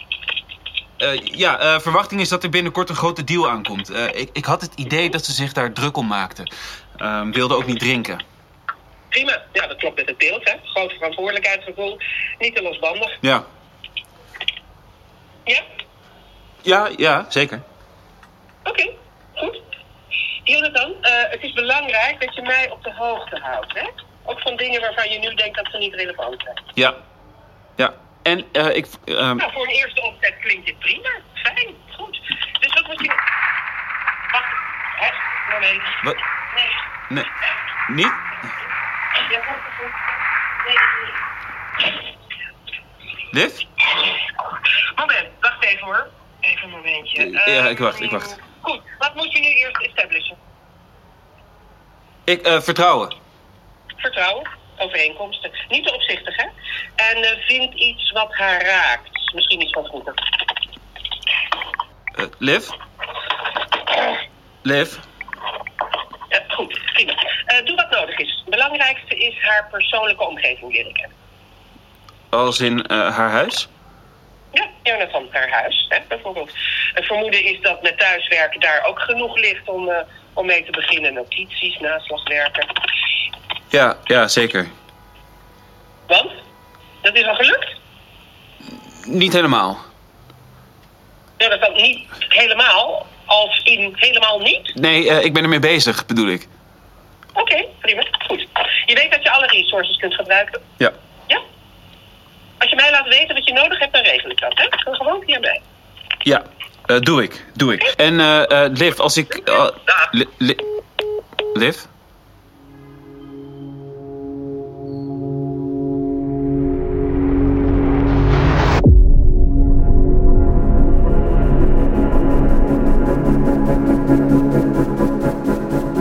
Eh, ja, eh, verwachting is dat er binnenkort een grote deal aankomt. Eh, ik, ik had het idee dat ze zich daar druk om maakten. Ehm wilde ook niet drinken. Prima. Ja, dat klopt met het beeld, hè. Groot verantwoordelijkheidsgevoel. Niet te losbandig. Ja. Ja? Ja, ja, zeker. Oké, goed. Jonathan, eh, het is belangrijk dat je mij op de hoogte houdt, hè? Ook van dingen waarvan je nu denkt dat ze niet relevant zijn. Ja. Ja. En eh, ik... ehm, Nou, voor een eerste opzet klinkt dit prima. Fijn, goed. Dus wat moet je... Wacht, hè? Moment. wat? Nee, Nee. Niet? ja, goed, goed. Nee, nee, nee. Liv? Moment, wacht even hoor. Even een momentje. Ja, Eh, ik wacht, ik wacht. Goed, wat moet je nu eerst establishen? Ik, eh, vertrouwen. Vertrouwen, overeenkomsten. Niet te opzichtig, hè? En eh, vind iets wat haar raakt. Misschien iets van vroeger. Eh, Liv? Liv? Ja, goed, prima. Eh, doe wat nodig is. Het belangrijkste is haar persoonlijke omgeving leren kennen. Als in eh, haar huis? Ja, Jonathan, haar huis, hè, bijvoorbeeld. Het vermoeden is dat met thuiswerken daar ook genoeg ligt om, eh, om mee te beginnen. Notities, naslagwerken. Ja, ja, zeker. Want? Dat is al gelukt? Niet helemaal. Jonathan, niet helemaal, als in helemaal niet? Nee, eh, ik ben ermee bezig, bedoel ik. Oké, prima, goed. Je weet dat je alle resources kunt gebruiken? Ja. Ja? Als je mij laat weten wat je nodig hebt, dan regel ik dat, hè? Dan gewoon via mij. Ja, eh, doe ik, doe ik. En eh, eh, Liv, als ik... eh, Li- Li- Liv?